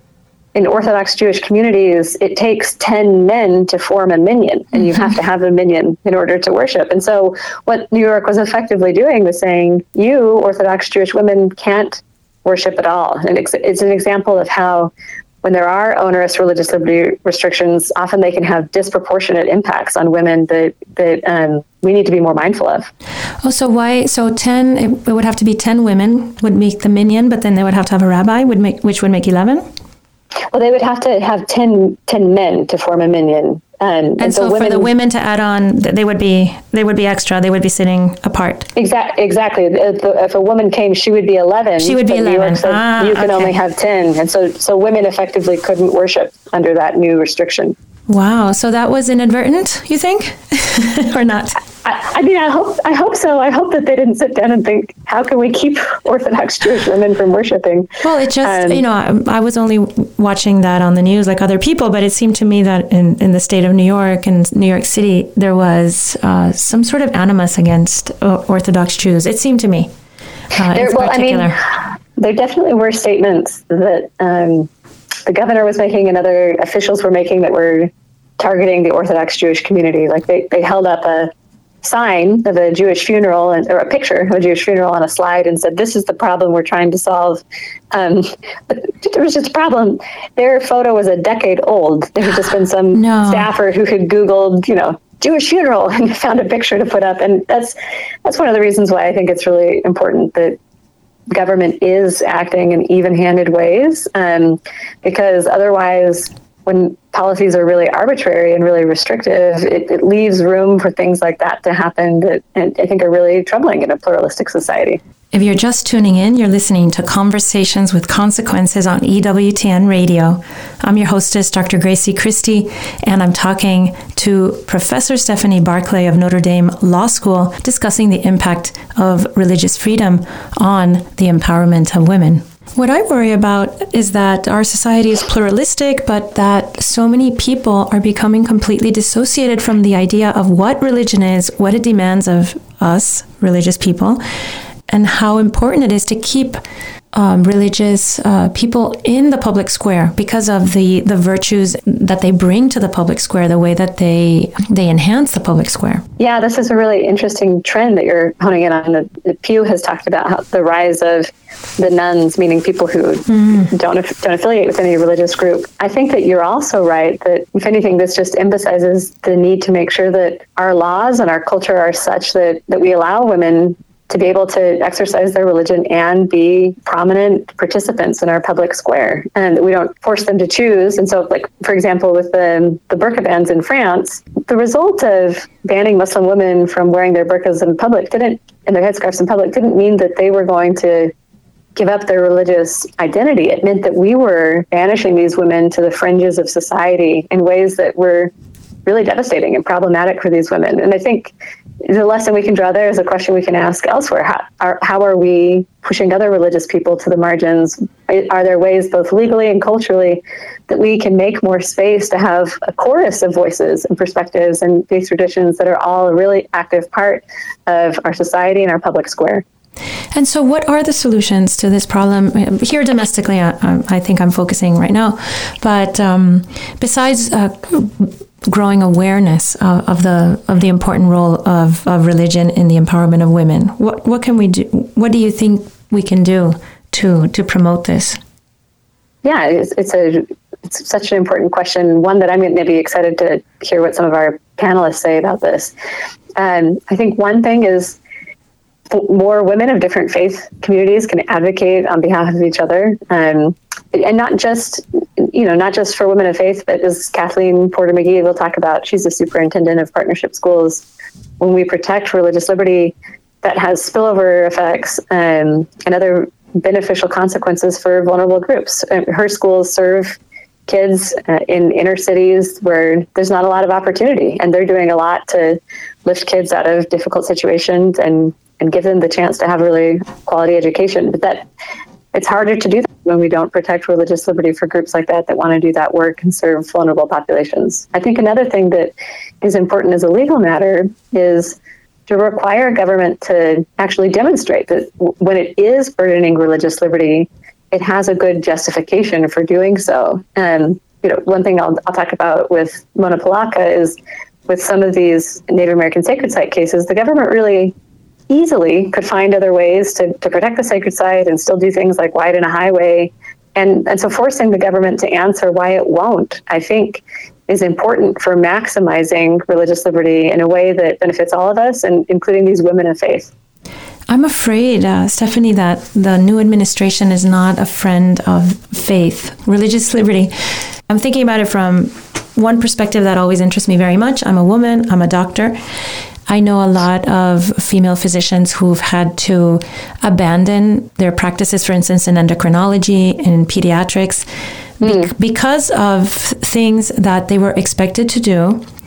in Orthodox Jewish communities, it takes 10 men to form a minyan, and you have to have a minyan in order to worship. And so, what New York was effectively doing was saying, you, Orthodox Jewish women, can't worship at all. And it's an example of how when there are onerous religious liberty restrictions, often they can have disproportionate impacts on women that that um, we need to be more mindful of. Oh, so why? So ten? It, it, would have to be ten women would make the minyan, but then they would have to have a rabbi, would make which would make eleven. Well, they would have to have 10, 10 men to form a minyan. Um, and, and, so, so women, for the women to add on, they would be they would be extra. They would be sitting apart. Exactly. Exactly. If, if, a woman came, she would be eleven. She would be eleven. Ah, you can okay. only have ten, and so so women effectively couldn't worship under that new restriction. Wow. So that was inadvertent, you think, or not? I, I, mean, I hope I hope so. I hope that they didn't sit down and think, how can we keep Orthodox Jewish women from worshiping? Well, it just um, you know, I, I, was only watching that on the news like other people, but it seemed to me that in, in the state of New York and New York City, there was uh, some sort of animus against uh, Orthodox Jews. It seemed to me. Uh, there, well, particular. I mean, there definitely were statements that um, the governor was making and other officials were making that were targeting the Orthodox Jewish community. Like they, they held up a sign of a Jewish funeral and, or a picture of a Jewish funeral on a slide and said, "This is the problem we're trying to solve." Um, but there was just a problem. Their photo was a decade old. There had just been some no. staffer who had Googled, you know, Jewish funeral and found a picture to put up, and that's that's one of the reasons why I think it's really important that government is acting in even-handed ways, um, because otherwise when policies are really arbitrary and really restrictive, it, it, leaves room for things like that to happen that I think are really troubling in a pluralistic society. If you're just tuning in, you're listening to Conversations with Consequences on EWTN Radio. I'm your hostess, Dr. Grazie Christie, and I'm talking to Professor Stephanie Barclay of Notre Dame Law School discussing the impact of religious freedom on the empowerment of women. What I worry about is that our society is pluralistic, but that so many people are becoming completely dissociated from the idea of what religion is, what it demands of us, religious people, and how important it is to keep um, religious uh, people in the public square because of the, the virtues that they bring to the public square, the way that they they enhance the public square. Yeah, this is a really interesting trend that you're honing in on. The, Pew has talked about how the rise of the nones, meaning people who mm. don't don't affiliate with any religious group. I think that you're also right that if anything, this just emphasizes the need to make sure that our laws and our culture are such that that we allow women to be able to exercise their religion and be prominent participants in our public square. And we don't force them to choose. And so like for example with the the burqa bans in France the result of banning muslim women from wearing their burqas in public didn't and their headscarves in public didn't mean that they were going to give up their religious identity. It meant that we were banishing these women to the fringes of society in ways that were really devastating and problematic for these women. And i think the lesson we can draw there is a question we can ask elsewhere. How are, how are we pushing other religious people to the margins? Are there ways, both legally and culturally, that we can make more space to have a chorus of voices and perspectives and faith traditions that are all a really active part of our society and our public square? And so, what are the solutions to this problem here domestically? I, I think I'm focusing right now, but um, besides uh, growing awareness of, of, the of the important role of, of religion in the empowerment of women. What what can we do? What do you think we can do to to promote this? Yeah, it's, it's a it's such an important question. One that I'm going to be excited to hear what some of our panelists say about this. Um, I think one thing is more women of different faith communities can advocate on behalf of each other. Um, and not just you know not just for women of faith but as kathleen porter magee will talk about she's the superintendent of partnership schools. When we protect religious liberty that has spillover effects um, and other beneficial consequences for vulnerable groups. Her schools serve kids uh, in inner cities where there's not a lot of opportunity and they're doing a lot to lift kids out of difficult situations and and give them the chance to have really quality education. But that it's harder to do that when we don't protect religious liberty for groups like that that want to do that work and serve vulnerable populations. I think another thing that is important as a legal matter is to require government to actually demonstrate that when it is burdening religious liberty, it has a good justification for doing so. And you know, one thing I'll, I'll talk about with Mona Polacca is with some of these Native American sacred site cases, the government really easily could find other ways to, to protect the sacred site and still do things like widen a highway. And, and so forcing the government to answer why it won't, I think, is important for maximizing religious liberty in a way that benefits all of us, and including these women of faith. I'm afraid, uh, Stephanie, that the new administration is not a friend of faith, religious liberty. I'm thinking about it from one perspective that always interests me very much. I'm a woman, I'm a doctor. I know a lot of female physicians who've had to abandon their practices, for instance, in endocrinology and pediatrics, mm. be- because of things that they were expected to do